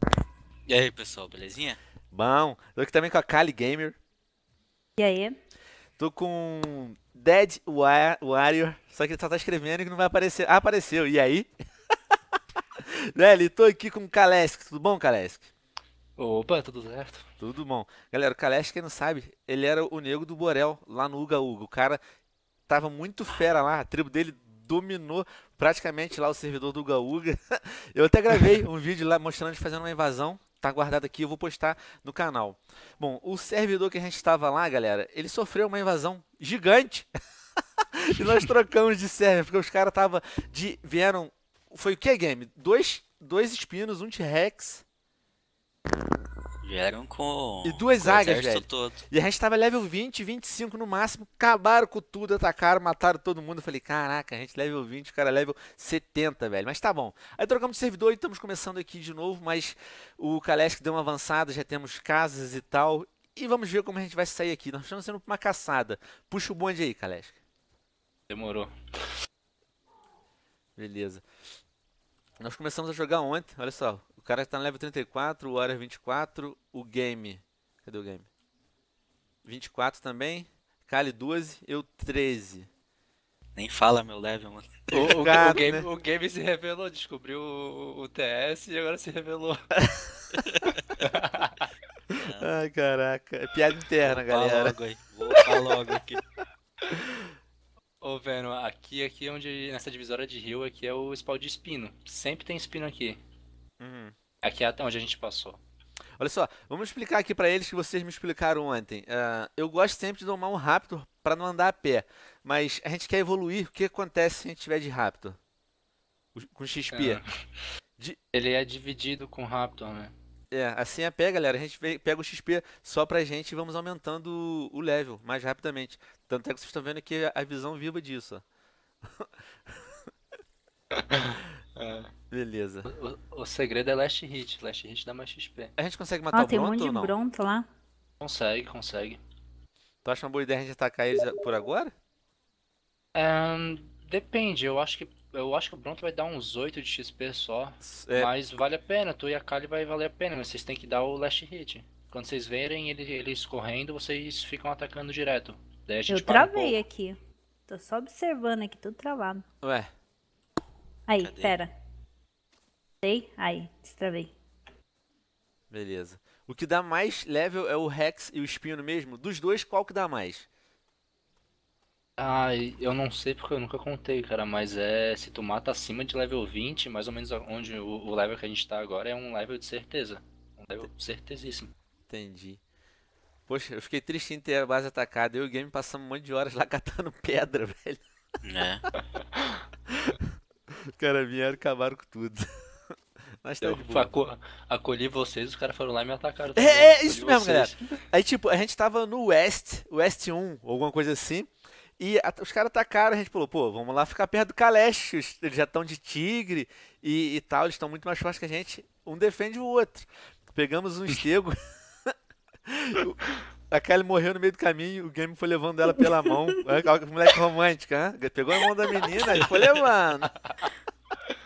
E aí pessoal, belezinha? Bom, tô aqui também com a Kali Gamer E aí? Tô com Dead Warrior, só que ele só tá escrevendo e não vai aparecer, ah, apareceu, e aí? velho, tô aqui com o Kalesk, tudo bom Kalesk? Opa, tudo certo? Tudo bom. Galera, o Kalesh, quem não sabe, ele era o nego do Borel, lá no Uga Uga. O cara tava muito fera lá, a tribo dele dominou praticamente lá o servidor do Uga Uga. Eu até gravei um vídeo lá mostrando eles fazendo uma invasão, tá guardado aqui, eu vou postar no canal. Bom, o servidor que a gente estava lá, galera, ele sofreu uma invasão gigante. e nós trocamos de server, porque os caras tava de vieram foi o que game? Dois dois espinos, um T-Rex Vieram com. E duas com águias, velho. Todo. E a gente tava level 20, 25 no máximo. Acabaram com tudo, atacaram, mataram todo mundo. Eu falei, caraca, a gente level 20, o cara level 70, velho. Mas tá bom. Aí trocamos de servidor e estamos começando aqui de novo. Mas o Kalesk deu uma avançada, já temos casas e tal. E vamos ver como a gente vai sair aqui. Nós estamos sendo uma caçada. Puxa o bonde aí, Kalesk. Demorou. Beleza. Nós começamos a jogar ontem, olha só. O cara está no level 34, o Warrior 24, o Game. Cadê o Game? 24 também. Kali 12, eu 13. Nem fala meu level, mano. O, o, Gato, o, game, né? o game se revelou, descobriu o, o TS e agora se revelou. Ai, caraca. É piada interna, Vou galera. Logo aí. Vou falar logo aqui. Ô, Venom, aqui, aqui onde, nessa divisória de rio, aqui é o spawn de espino. Sempre tem espino aqui. Uhum. Aqui é até onde a gente passou. Olha só, vamos explicar aqui pra eles que vocês me explicaram ontem. Uh, eu gosto sempre de domar um Raptor para não andar a pé, mas a gente quer evoluir. O que acontece se a gente tiver de Raptor? Com XP? É. De... Ele é dividido com Raptor, né? É, assim a pé, galera. A gente pega o XP só pra gente e vamos aumentando o level mais rapidamente. Tanto é que vocês estão vendo aqui a visão viva disso. É. Beleza. O, o, segredo é last hit. Last hit dá mais XP. A gente consegue matar oh, o Bronto tem um monte de Bronto lá. Consegue, consegue. Tu acha uma boa ideia a gente atacar eles por agora? Um, depende, eu acho que eu acho que o Bronto vai dar uns 8 de XP só. É. Mas vale a pena, tu e a Kali vai valer a pena, mas vocês têm que dar o last hit. Quando vocês verem ele, eles correndo, vocês ficam atacando direto. Daí a gente eu travei um aqui. Tô só observando aqui, tudo travado. Ué, Aí, Cadê? pera. Sei? Aí, destravei. Beleza. O que dá mais level é o Rex e o Espino mesmo? Dos dois, qual que dá mais? Ah, eu não sei porque eu nunca contei, cara, mas é se tu mata acima de level 20, mais ou menos onde o, o level que a gente tá agora é um level de certeza. Um level certezíssimo. Entendi. Poxa, eu fiquei triste em ter a base atacada. Eu e o game passamos um monte de horas lá catando pedra, velho. Né? Os caras vieram e acabaram com tudo. Mas tá eu aco acolhi vocês, os caras foram lá e me atacaram. É, é, isso mesmo, vocês. galera. Aí, tipo, a gente tava no West, West 1, alguma coisa assim. E a, os caras atacaram, a gente falou, pô, vamos lá ficar perto do Kalesh. Eles já estão de tigre e, e tal, eles estão muito mais fortes que a gente. Um defende o outro. Pegamos um estego. A Kylie morreu no meio do caminho, o game foi levando ela pela mão. Olha que moleque romântico, hein? Pegou a mão da menina e foi levando.